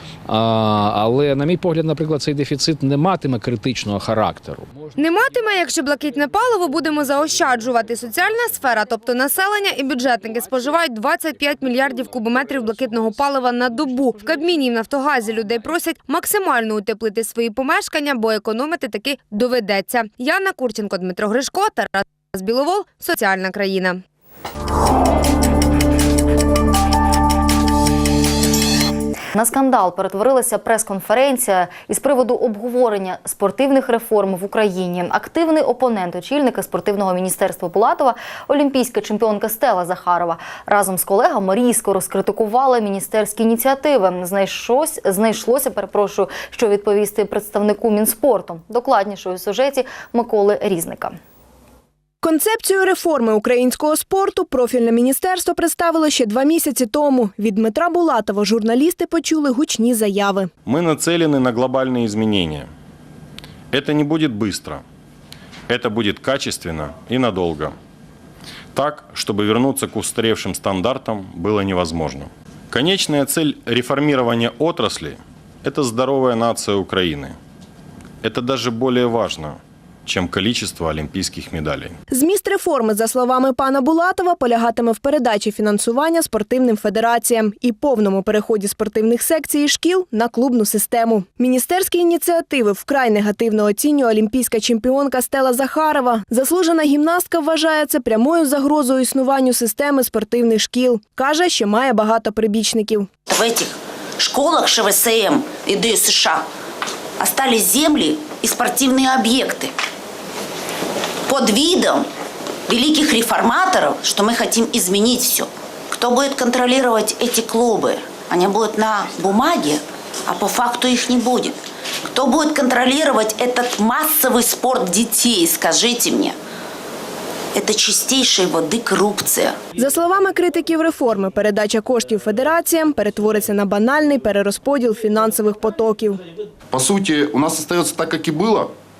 А, але, на мій погляд, наприклад, цей дефіцит не матиме критичного характеру. Не матиме, якщо блакитне паливо будемо заощаджувати. Соціальна сфера, тобто населення і бюджетники, споживають 25 мільярдів кубометрів блакитного палива на добу. В Кабміні і в Нафтогазі людей просять максимально утеплити свої помешкання, бо економити таки доведеться. Яна Курченко, Дмитро Гришко, Тарас Біловол, Соціальна країна. На скандал перетворилася прес-конференція із приводу обговорення спортивних реформ в Україні. Активний опонент очільника спортивного міністерства Булатова, олімпійська чемпіонка Стела Захарова, разом з колегами різко розкритикувала міністерські ініціативи. Знайшлось, знайшлося, перепрошую, що відповісти представнику Мінспорту. Докладніше у сюжеті Миколи Різника. Концепцію реформи українського спорту профільне міністерство представило ще два місяці тому. Від Дмитра Булатова журналісти почули гучні заяви. Ми націлені на глобальні зміни. Це не буде швидко, це буде качественно і надовго. Так, щоб повернутися к устаревшим стандартам було невозможно. Конечная цель реформирования отрасли – это здоровая нация Украины. Это даже более важно – Чим количество олімпійських медалей. Зміст реформи, за словами пана Булатова, полягатиме в передачі фінансування спортивним федераціям і повному переході спортивних секцій і шкіл на клубну систему. Міністерські ініціативи вкрай негативно оцінює олімпійська чемпіонка Стела Захарова. Заслужена гімнастка вважає це прямою загрозою існуванню системи спортивних шкіл. Каже, що має багато прибічників. В цих школах ШВСМ і ДСШ остались землі і спортивні об'єкти под видом великих реформаторов, что мы хотим изменить все. Кто будет контролировать эти клубы? Они будут на бумаге, а по факту их не будет. Кто будет контролировать этот массовый спорт детей, скажите мне? Це чистішої води корупція. За словами критиків реформи, передача коштів федераціям перетвориться на банальний перерозподіл фінансових потоків. По суті, у нас залишається так, як і було.